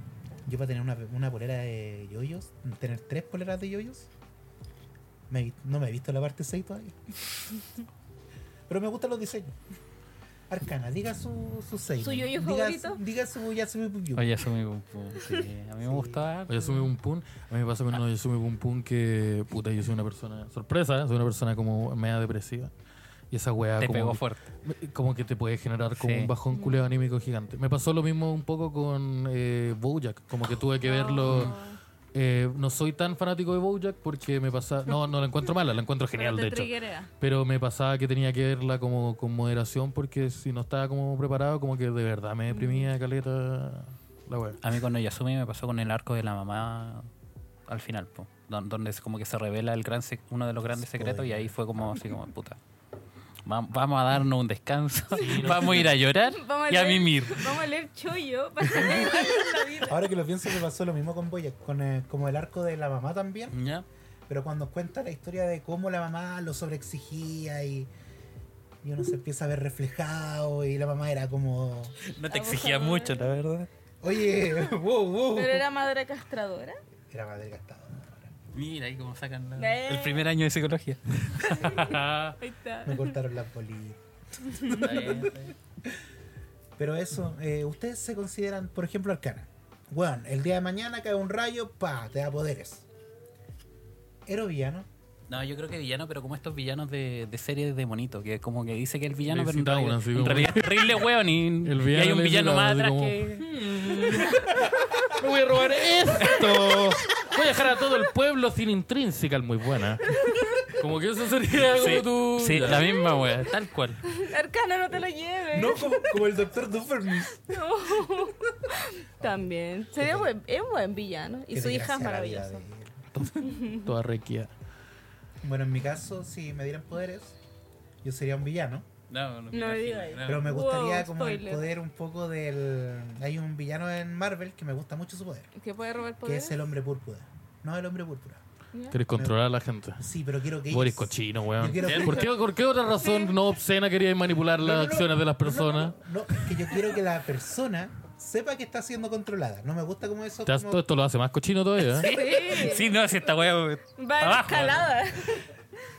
Yo para tener una, una polera de yoyos, tener tres poleras de yoyos, me- no me he visto la parte 6 todavía. Pero me gustan los diseños. Arcana, diga su, su 6. ¿Su yoyo diga, favorito? Diga su Yasumi Pupiu. Ah, Oye, Yasumi Pum Pum, sí. A mí me gustaba. Yasumi Pum Pum. A mí me pasa con uno de Yasumi Pum Pum que, puta, yo soy una persona, sorpresa, ¿eh? soy una persona como media depresiva. Y esa weá Te como, pegó que- fuerte. como que te puede generar como Sí. un bajón culeo anímico gigante. Me pasó lo mismo un poco con eh, Bojack, como que tuve que verlo. Oh. eh, no soy tan fanático de Bojack porque me pasa. No, no la encuentro mala, la encuentro genial, de hecho. Pero me pasaba que tenía que verla como con moderación porque si no estaba como preparado, como que de verdad me deprimía caleta la weá. A mí con Yasumi me pasó con el arco de la mamá al final, po, don- donde es como que se revela el gran sec- uno de los grandes secretos y ahí fue como así como puta. va- Vamos a darnos un descanso, vamos a ir a llorar Vamos a y a leer. mimir. Vamos a leer Choyo para saber cuál es la vida. Ahora que lo pienso, me pasó lo mismo con Boyac, con eh, como el arco de la mamá también. ¿Ya? Pero cuando cuenta la historia de cómo la mamá lo sobreexigía y, y uno se empieza a ver reflejado y la mamá era como, No te exigía mucho, la verdad. oye, wow, wow. Pero era madre castradora. Era madre gastada. Mira ahí cómo sacan la- Eh. el primer año de psicología. Ahí está. Me cortaron las bolitas. Está bien, está bien. Pero eso, eh, ustedes se consideran, por ejemplo, arcana. Bueno, el día de mañana cae un rayo, pa, te da poderes. Ero villano. No, yo creo que villano, pero como estos villanos de, de series de monito, que como que dice que es villano, Sí, pero en sí, está bueno, realidad, así en como- realidad es terrible weón y, y villano hay un le dice villano la- más así atrás como- que... Me voy a robar esto. Voy a dejar a todo el pueblo sin intrínseca, muy buena. Como que eso sería como tu. Sí, Ya. la misma wea, tal cual. Arcana, no te lo lleves. No, como, como el doctor Duffermis. No. También. Sería buen, es buen villano. Y Qué su hija es desgracia la vida maravillosa. de él. Toda requia. Bueno, en mi caso, si me dieran poderes, yo sería un villano. No, no, No me digas Ah. eso. Pero me gustaría Wow, como el spoiler. poder un poco del... Hay un villano en Marvel que me gusta mucho su poder, ¿Qué puede robar que poder? es el hombre púrpura. No el hombre púrpura. Quieres controlar a la gente. Sí, pero quiero que... ellos- Boris cochino, weón. Yo quiero- ¿Por qué, por qué otra razón no obscena querías manipular No, las no, no. acciones de las personas? No, no, es que yo quiero que la persona sepa que está siendo controlada. No me gusta como eso. Te has- como- Todo esto lo hace más cochino todavía. ¿eh? Sí. Sí, no, si esta wea wea, Va en abajo. escalada.